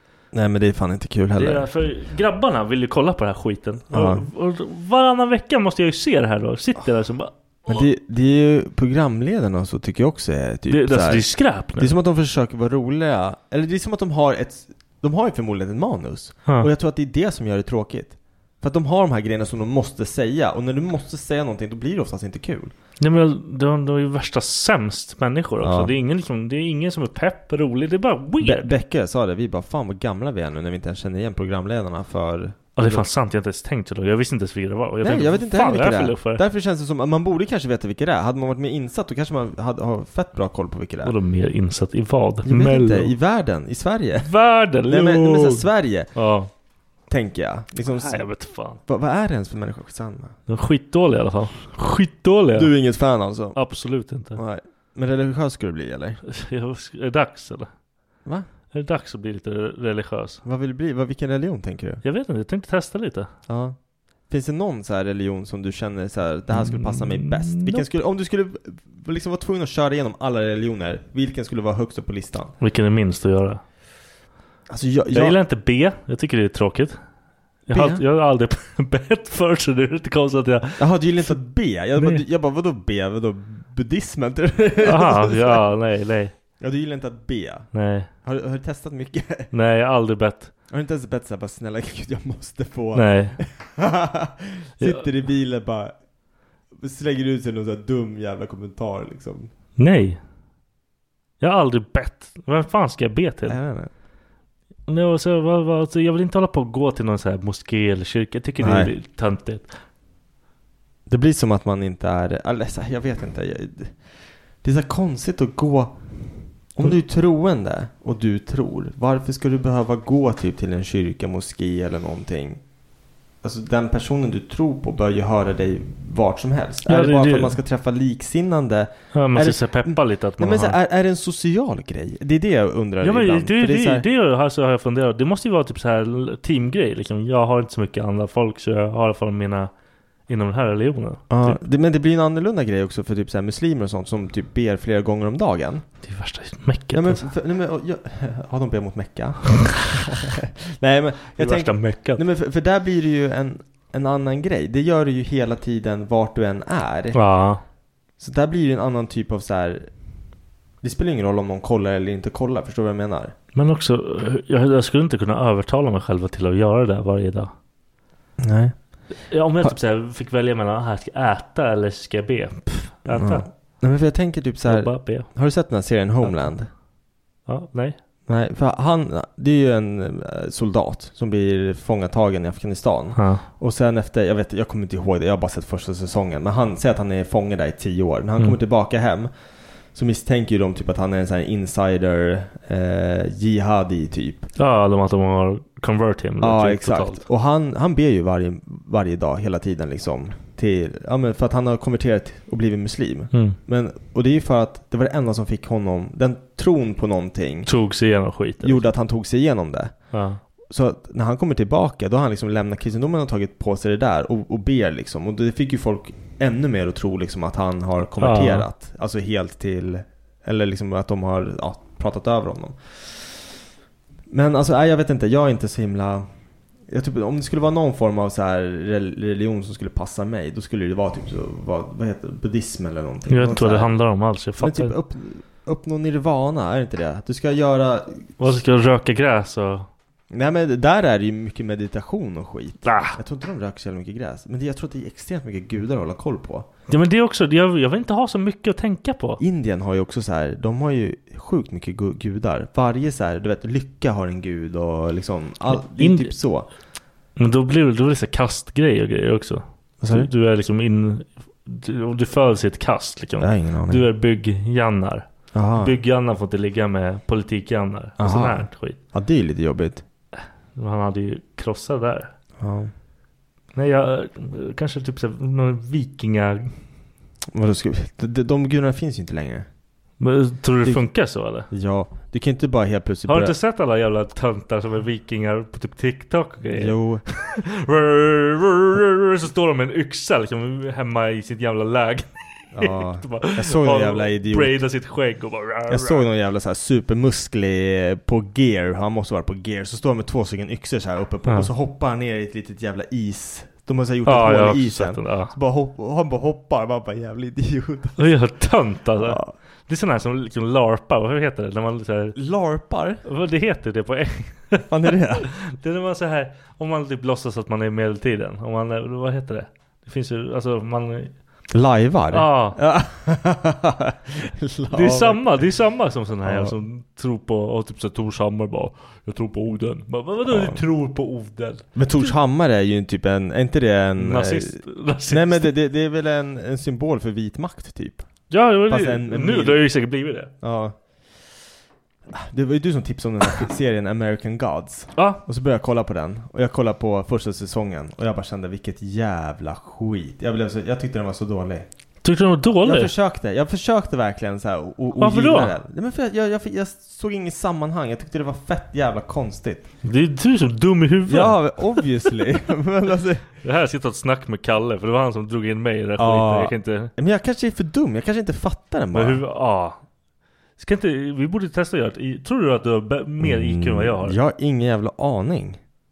Nej men det är fan inte kul Det heller. är för grabbarna vill ju kolla på den här skiten. Ja. Och, och varannan vecka måste jag ju se det här då. Sitter där som bara... Men det, det är ju programledarna och så tycker jag också är typ Det, så alltså, här- det är ju skräp Det är nu. som att de försöker vara roliga, eller det är som att de har ett, de har ju förmodligen ett manus. Ja. Och jag tror att det är det som gör det tråkigt. För att de har de här grejerna som de måste säga, och när du måste säga någonting då blir det oftast inte kul. Nej, men de, de är ju värsta sämst människor också. Ja. Det, är ingen, liksom, det är ingen som är pepp, rolig. Det är bara Be- weird. Becka sa det, vi bara fan vad gamla vi är nu när vi inte ens känner igen programledarna för... ja, det är fan sant. Jag har inte ens tänkt så. då. Jag visste inte ens vilka det var. Och Jag Nej tänkte, jag vet inte "Fan, heller vilka det för är. luffare?" Därför känns det som, att man borde kanske veta vilka det är. Hade man varit mer insatt då kanske man hade, har fett bra koll på vilka det är. Vadå mer insatt i vad? Jag vet inte, Mello? i världen, i Sverige. Världen? Nej men, nej, men så här, lugn. Sverige, Ja. tänker jag. Liksom, Nej, jag vet fan. vad, vad är det ens för människa? Skitsamma. De är skitdåliga i alla fall. Skitdåliga. Du är inget fan alltså? Absolut inte. Nej. Men religiös skulle du bli eller? Jag- Är det dags eller? Va? Är det dags att bli lite religiös? Vad vill du bli? Vad, vilken religion tänker du? Jag vet inte, jag tänkte testa lite. Ja. Finns det någon så här religion som du känner så här, det här skulle passa mig bäst? Vilken Mm, nope. skulle, om du skulle v- liksom vara tvungen att köra igenom alla religioner, vilken skulle vara högst upp på listan? Vilken är minst att göra? Alltså jag, Jag gillar inte B, jag tycker det är tråkigt. Jag Be? har, jag har aldrig bett förr så det är inte konstigt att jag... Jaha, du gillar inte att be? Jag, bara, Nej. jag bara, vadå be? Vadå buddhismen? Aha, ja, nej, nej, ja, du gillar inte att be? nej. Har, du- har du testat mycket? Nej, jag har aldrig bett. Har du inte ens bett såhär bara snälla gud jag måste få? Nej. Sitter i bilen bara Slänger ut sig någon sån här dum jävla kommentar liksom Nej. Jag har aldrig bett. Vem fan ska jag be till? Nej, nej, Nej, och så, vad, vad, alltså, jag vill inte hålla på och gå till någon så här moské eller kyrka. Jag tycker det är Nej. töntigt. Det blir som att man inte är, eller så här, jag vet inte jag, Det är så här konstigt att gå Om du är troende och du tror Varför ska du behöva gå typ till en kyrka, moské eller någonting? Alltså den personen du tror på bör ju höra dig vart som helst Ja, Är det det- bara det- för att man ska träffa liksinnande? Ja, man ska Är det- Mm. så här peppa lite att man Nej, men så har... här, är, är det en social grej? Det är det jag undrar Ja men det, ibland det, För är så här- det, det alltså, har jag funderat Det måste ju vara typ så här teamgrej liksom. Jag har inte så mycket andra folk så jag har i alla fall mina Inom den här religionen Ja, typ. det, men det blir en annorlunda grej också för typ så här muslimer och sånt som typ ber flera gånger om dagen. Det är värsta mäcket Ja, men, alltså. för, nej, men, och jag, ja, de ber mot Mecka. nej men Det är jag värsta tänkte, mäcket nej, men för, för där blir det ju en, en annan grej. Det gör du ju hela tiden vart du än är. Ja Så där blir det en annan typ av så här. Det spelar ingen roll om någon kollar eller inte kollar, förstår du vad jag menar? Men också jag, jag skulle inte kunna övertala mig själv till att göra det varje dag Nej. Ja, Om jag Har- typ så här, fick välja mellan att här ska jag äta eller ska jag be Pff, Ja. Äta Nej men för jag tänker typ så Jag här. bara be Har du sett den här serien Homeland? Ja nej Nej, för han, det är ju en eh, soldat som blir fångatagen i Afghanistan. ja. Och sen efter, jag vet jag kommer inte ihåg det, jag har bara sett första säsongen. Men han säger att han är fånge där i tio år. När han Mm. kommer tillbaka hem så misstänker ju de typ att han är en sån här insider eh, jihadi typ. ja de att de har convert him Mm, Ja typ, exakt. totalt. Och han, han ber ju varje, varje dag hela tiden liksom. Till, ja, men för att han har konverterat och blivit muslim. Mm. Men, och det är ju för att det var det enda som fick honom, den tron på någonting Tog sig igenom skiten gjorde att han tog sig igenom det. ja. Så att när han kommer tillbaka då har han liksom lämnat kristendomen och tagit på sig det där och, och ber liksom. Och det fick ju folk ännu mer att tro liksom att han har konverterat. Alltså helt till, eller liksom att de har ja, pratat över honom. Men alltså nej, jag vet inte, jag är inte så himla... Jag typ, om det skulle vara någon form av så här rel- religion som skulle passa mig då skulle det vara typ så, vad, vad heter det, buddhism eller någonting. Jag vet Något inte vad så det här. handlar om alls Jag Men fattar typ inte upp, uppnå nirvana, är det inte det? Att Du ska göra... Vad ska jag röka gräs och... Nej men där är det ju mycket meditation och skit. Ah. Jag tror inte de röker så jävla mycket gräs. Men det, jag tror att det är extremt mycket gudar att hålla koll på. Ja men det är också, jag, jag vill inte ha så mycket att tänka på. Indien har ju också så här, de har ju sjukt mycket gu- gudar. Varje så här, du vet, lycka har en gud och liksom, all, det är Indi- typ så. Men då blir det, då blir det så här kastgrejer och grejer också. Vad sa du? Du är liksom in... Du, om du föds i ett kast liksom. Jag har ingen aning. Du är byggjannar. Aha. Byggjannar får inte ligga med politikjannar. Och Aha. sån här skit. Ja, det är ju lite jobbigt. Han hade ju krossat där. Ja. Nej jag, kanske typ så här, någon vikinga... Vadå, ska, vi- de, de gudarna finns ju inte längre. Men, tror du det Det- funkar så eller? Ja, du kan inte bara helt plötsligt Har du börja- inte sett alla jävla töntar som är vikingar på typ TikTok och grejer? Jo, Så står de med en yxa liksom hemma i sitt jävla läge. ja. De bara- Jag såg någon bara jävla idiot. braidar sitt skägg och bara... Jag såg någon jävla så här supermusklig eh, på gear, han måste vara på gear, så står han med två stycken yxor så här uppe på Ja. och så hoppar han ner i ett litet jävla is. De har så här gjort Ja, ett jag har hål i också sett isen. den. Ja. Så bara hopp, och han bara hoppar, man bara jävla idiot. Det är ju tönt alltså. Ja. Det är sån här som liksom larpa, vad heter det? När man så här, Larpar? vad det heter det på eng- Fan är det? Det är när man så här, om man typ låtsas att man är i medeltiden. Om man, är- vad heter det? Det finns ju, alltså man... Lajvar? Ja. Ja. Det är samma, det är samma som sån här Ja. som tror på, och typ så här Tor Hammar bara Jag tror på Oden. Bara, vad, vadå du tror på Oden? Men Torshammar är ju en typ en, är inte det en... eh, Nazist? Rasist? Nej men det, det, det är väl en, en symbol för vit makt typ. Ja, det var Fast det, en- en nu mil. det har ju säkert blivit det. Ja. Det var ju du som tipsade om den här serien American Gods. Ja, Och så började jag kolla på den och jag kollade på första säsongen och jag bara kände vilket jävla skit. Jag, blev så, jag tyckte den var så dålig. tyckte du den var Jag dålig? försökte, jag försökte verkligen så här och, och Varför gilla då? den. Nej, men för jag, jag, jag, jag såg inget sammanhang, jag tyckte det var fett jävla konstigt. Det är du som är dum i huvudet. Ja, obviously. men, alltså, Det här sitter ett snack med Kalle, för det var han som drog in mig i den här Ja. skiten. Jag kan inte... men jag kanske är för dum, jag kanske inte fattar den bara. Men hur, ja. Ska inte, Mm, vi borde testa att göra ett, i- tror du att du har be- mer IQ än vad jag har? Jag har ingen jävla aning.